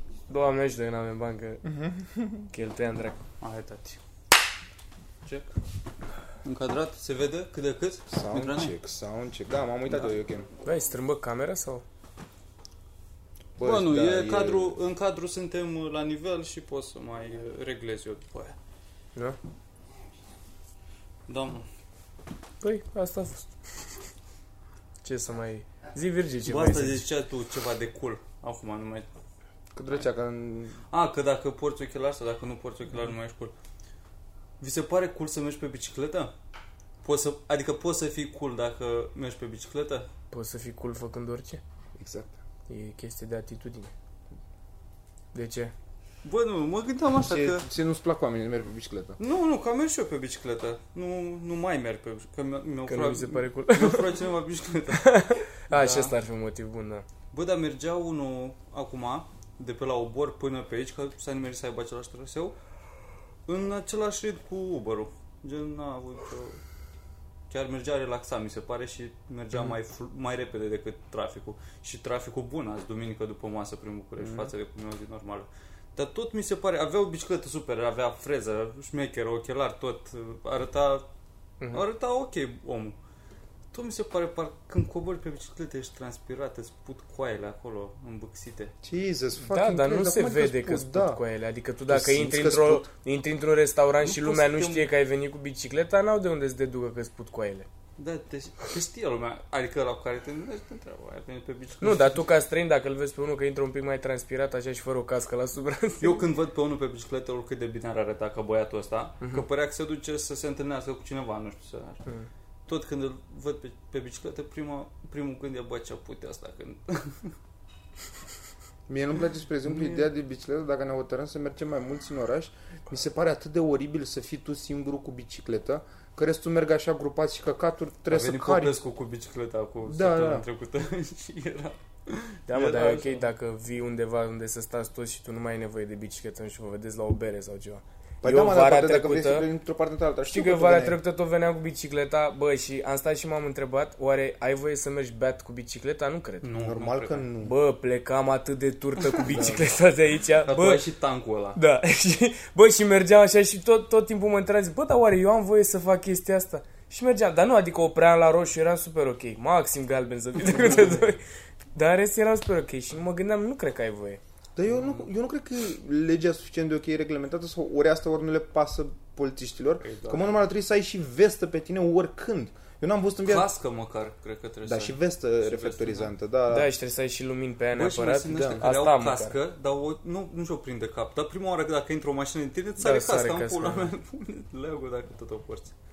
Doamne ajută că n-avem bani, că Mhm. cheltuiam dracu. Hai, tati. Check. Încadrat, se vede cât de cât? Sound check, sound check. Da, m-am uitat da. eu, e ok. Băi, strâmbă camera sau? Bă, Bă nu, da, e cadru, în cadru suntem uh, la nivel și pot să mai uh, reglez eu după aia. Da? Da, mă. Păi, asta a fost. Ce să mai... Zi, Virgil, ce Bă, mai asta zici? zicea tu ceva de cool. Acum nu mai... Cu drăcea, că în... A, că dacă porți ochelari sau dacă nu porți ochelari nu mai ești cool. Vi se pare cool să mergi pe bicicletă? Poți să, adică poți să fii cool dacă mergi pe bicicletă? Poți să fii cool făcând orice? Exact. E chestie de atitudine. De ce? Bă, nu, mă gândeam așa Ce, că... ce nu-ți plac oamenii, merg pe bicicletă. Nu, nu, că am mers și eu pe bicicletă. Nu, nu mai merg pe că mi- mi-au Că furat- nu mi se pare cool. mi-au furat cineva bicicleta. A, și asta ar fi un motiv bun, da. Bă, dar mergea unul acum, de pe la Obor până pe aici, că s-a nimerit să aibă același traseu, în același rit cu Uber-ul. Gen, n-a avut nicio... Chiar mergea relaxat, mi se pare, și mergea mm. mai, fl- mai repede decât traficul. Și traficul bun azi, duminică după masă prin București, mm. față de cum e o zi normală. Dar tot mi se pare, avea o bicicletă super, avea freză, șmecher, ochelar, tot, arăta, mm. arăta ok omul. Tu mi se pare par când cobori pe bicicletă ești transpirat, îți put coaiele acolo îmbâxite. Jesus, Da, fucking dar nu Christ, se cum vede adică că spun, sput da. cu ele. Adică tu dacă simți intri că într-o, sput. intri într-un restaurant Nu și poți lumea să nu te- știe că ai venit cu bicicleta, n-au de unde să deducă că sput cu ele. Da, te, te știe lumea, adică la care te gândești, te întreabă, ai venit pe bicicletă. Nu, dar tu ca străin, dacă îl vezi pe unul că intră un pic mai transpirat așa și fără o cască la sub braț, Eu când văd pe unul pe bicicletă, oricât de bine ar arăta ca băiatul ăsta, Mhm. uh-huh. că părea că se duce să se întâlnească cu cineva, nu știu să așa. Mhm. Uh-huh. Tot când îl văd pe, pe bicicletă, prima, primul gând e, bă, ce pute asta când... Mie nu-mi place, spre exemplu, ideea de bicicletă, dacă ne hotărâm să mergem mai mulți în oraș, mi se pare atât de oribil să fii tu singurul cu bicicletă, că restul merg așa grupați și căcaturi, trebuie a să venit cari. Popescu cu bicicleta cu Da, săptămâna da. trecută și era... Da, mă, Era dar e așa. ok dacă vii undeva unde să stați toți și tu nu mai ai nevoie de bicicletă și vă vedeți la o bere sau ceva. Păi Eu da, mă, dar vara poate dacă vrei să trecută- pleci într-o parte într alta, Știu știu că tu vara veneai. trecută tot veneam cu bicicleta, bă, și am stat și m-am întrebat, oare ai voie să mergi beat cu bicicleta? Nu cred. Nu, Normal nu că cred. nu. Bă, plecam atât de turtă Da. cu bicicleta de aici. Dar tu ai Bă, și tancul ăla. da. Și, bă, și mergeam așa și tot, tot timpul mă întream, zic, bă, dar oare eu am voie să fac chestia asta? Și mergeam, dar nu, adică opream la roșu, eram super ok. Maxim galben să fie decât de doi. Dar în rest eram super ok și mă gândeam, nu cred că ai voie. Dar eu nu, eu nu cred că e legea suficient de ok reglementată sau ori asta ori nu le pasă polițiștilor. Ei, da. Că mă normal trebuie să ai și vestă pe tine oricând. Eu n-am văzut în viață. Cască măcar, cred că trebuie Da, să și ai. vestă da. reflectorizantă, da. Da, și trebuie să ai și lumini pe aia Bă, și mai neapărat. da, sunt ăștia care Asta au am măcar. cască, dar o, nu, nu și-o prinde cap. Dar prima oară că dacă intră o mașină în tine, ți Da, sare sare casca în casca, pula da. mea. Leagă dacă tot o porți.